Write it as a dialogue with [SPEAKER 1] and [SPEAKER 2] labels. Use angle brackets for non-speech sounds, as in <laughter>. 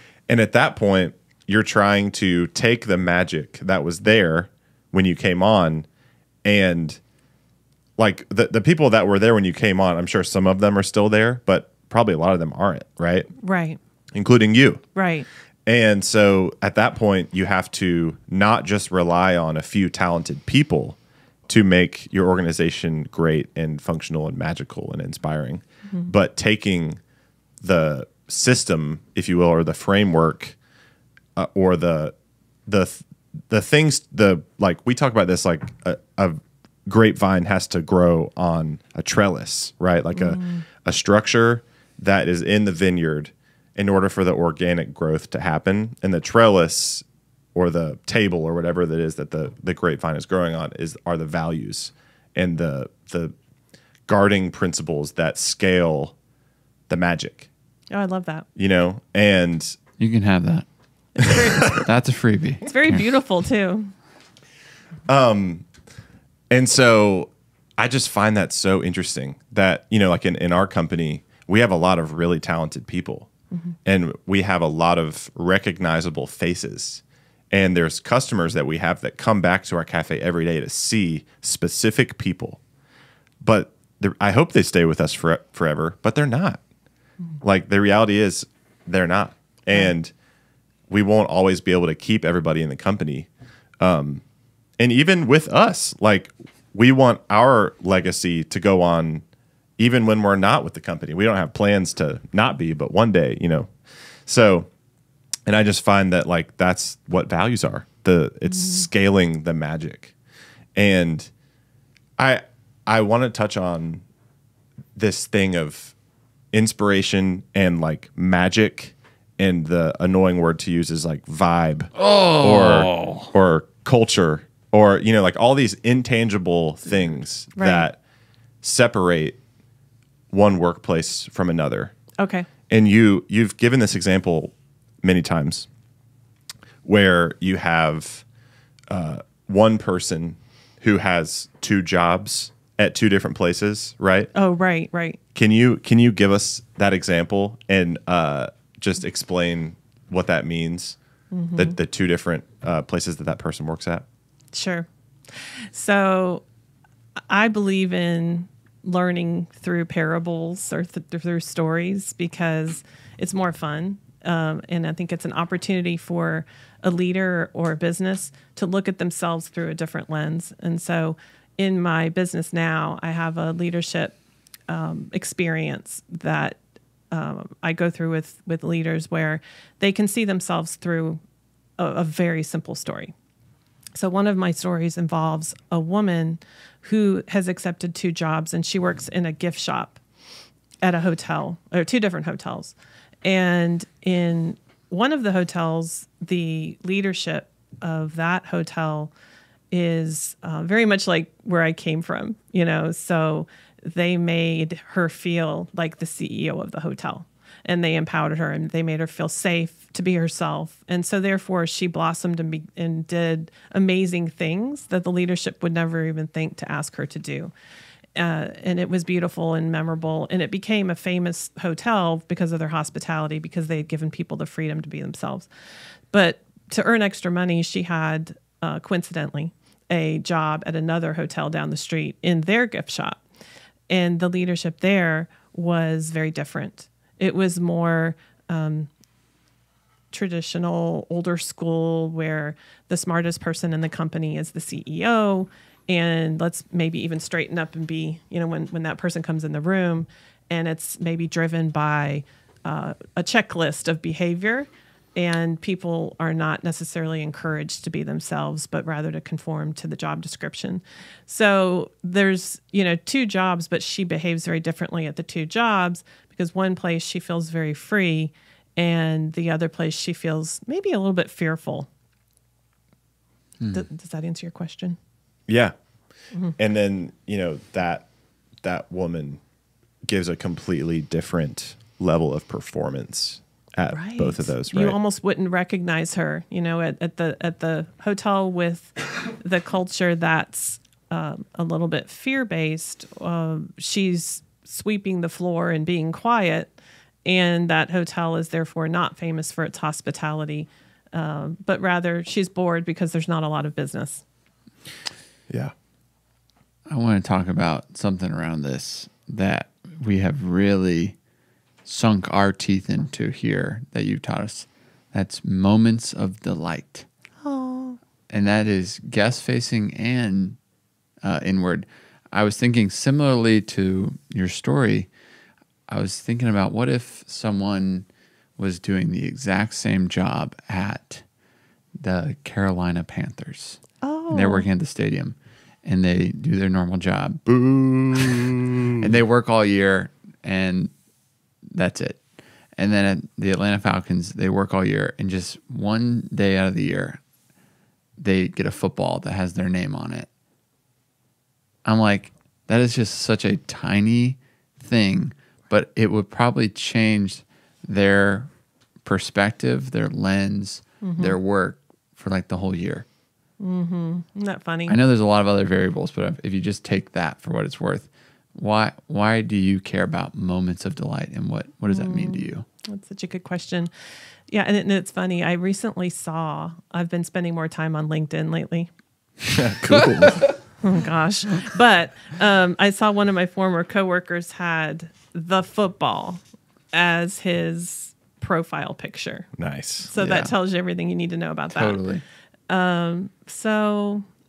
[SPEAKER 1] and at that point you're trying to take the magic that was there when you came on and like the the people that were there when you came on. I'm sure some of them are still there, but probably a lot of them aren't, right?
[SPEAKER 2] Right.
[SPEAKER 1] Including you.
[SPEAKER 2] Right.
[SPEAKER 1] And so at that point, you have to not just rely on a few talented people to make your organization great and functional and magical and inspiring, but taking the system, if you will, or the framework, uh, or the the the things the like we talk about this like a, a grapevine has to grow on a trellis, right? Like a a structure that is in the vineyard in order for the organic growth to happen, and the trellis or the table or whatever that is that the the grapevine is growing on is are the values and the the guarding principles that scale the magic
[SPEAKER 2] Oh, I love that.
[SPEAKER 1] you know and
[SPEAKER 3] You can have that. <laughs> That's a freebie.
[SPEAKER 2] It's very beautiful too.
[SPEAKER 1] Um and so i just find that so interesting that you know like in, in our company we have a lot of really talented people Mm-hmm. and we have a lot of recognizable faces. And there's customers that we have that come back to our cafe every day to see specific people. But i hope they stay with us for, forever but they're not. Mm-hmm. Like the reality is they're not. And we won't always be able to keep everybody in the company. Um, and even with us like we want our legacy to go on even when we're not with the company. We don't have plans to not be but one day you know. So and i just find that like that's what values are. The it's mm-hmm. scaling the magic. And i i want to touch on this thing of inspiration and like magic. And the annoying word to use is like vibe or oh. or culture or you know like all these intangible things
[SPEAKER 2] Right.
[SPEAKER 1] that separate one workplace from another
[SPEAKER 2] Okay.
[SPEAKER 1] and you you've given this example many times where you have uh, one person who has two jobs at two different places right
[SPEAKER 2] Oh, right, right.
[SPEAKER 1] can you can you give us that example and uh, just explain what that means the, the two different uh, places that that person works at
[SPEAKER 2] Sure. So I believe in learning through parables or th- through stories because it's more fun. Um, and I think it's an opportunity for a leader or a business to look at themselves through a different lens. And so in my business now, I have a leadership um, experience that um, I go through with with leaders where they can see themselves through a, a very simple story. So one of my stories involves a woman who has accepted two jobs and she works in a gift shop at a hotel or two different hotels. And in one of the hotels, the leadership of that hotel is uh, very much like where I came from, you know. So they made her feel like the CEO of the hotel and they empowered her and they made her feel safe to be herself. And so therefore she blossomed and, be, and did amazing things that the leadership would never even think to ask her to do. Uh, and it was beautiful and memorable. And it became a famous hotel because of their hospitality, because they had given people the freedom to be themselves. But to earn extra money, she had uh, coincidentally a job at another hotel down the street in their gift shop. And the leadership there was very different. It was more um, traditional, older school, where the smartest person in the company is the CEO. And let's maybe even straighten up and be, you know, when, when that person comes in the room and it's maybe driven by uh, a checklist of behavior and people are not necessarily encouraged to be themselves but rather to conform to the job description so there's you know two jobs but she behaves very differently at the two jobs because one place she feels very free and the other place she feels maybe a little bit fearful Th- does that answer your question
[SPEAKER 1] Yeah. And then, you know, that that woman gives a completely different level of performance at both of those, right?
[SPEAKER 2] You almost wouldn't recognize her, you know, at, at the at the hotel with the culture that's um, a little bit fear based. Um, she's sweeping the floor and being quiet, and that hotel is therefore not famous for its hospitality, um, but rather she's bored because there's not a lot of business.
[SPEAKER 1] yeah.
[SPEAKER 3] I want to talk about something around this that we have really sunk our teeth into here that you've taught us. That's moments of delight.
[SPEAKER 2] Oh,
[SPEAKER 3] and that is guest facing and uh, inward. I was thinking similarly to your story. I was thinking about what if someone was doing the exact same job at the Carolina Panthers.
[SPEAKER 2] oh,
[SPEAKER 3] And they're oh. working at the stadium and they do their normal job. Boom. <laughs> And they work all year and that's it. And then at the Atlanta Falcons, they work all year and just one day out of the year, they get a football that has their name on it. I'm like, that is just such a tiny thing, but it would probably change their perspective, their lens, mm-hmm. their work for like the whole year. Mm-hmm.
[SPEAKER 2] Isn't that funny?
[SPEAKER 3] I know there's a lot of other variables, but if- if you just take that for what it's worth, why why do you care about moments of delight and what what does that mean to mm. you?
[SPEAKER 2] That's such a good question. Yeah, and, it, and it's funny. I recently saw. I've been spending more time on LinkedIn lately. <laughs>
[SPEAKER 1] cool. <laughs>
[SPEAKER 2] Oh gosh, but um, I saw one of my former coworkers had the football as his profile picture.
[SPEAKER 1] nice.
[SPEAKER 2] So
[SPEAKER 3] Yeah.
[SPEAKER 2] that tells you everything you need to know about that.
[SPEAKER 3] Totally.
[SPEAKER 2] So,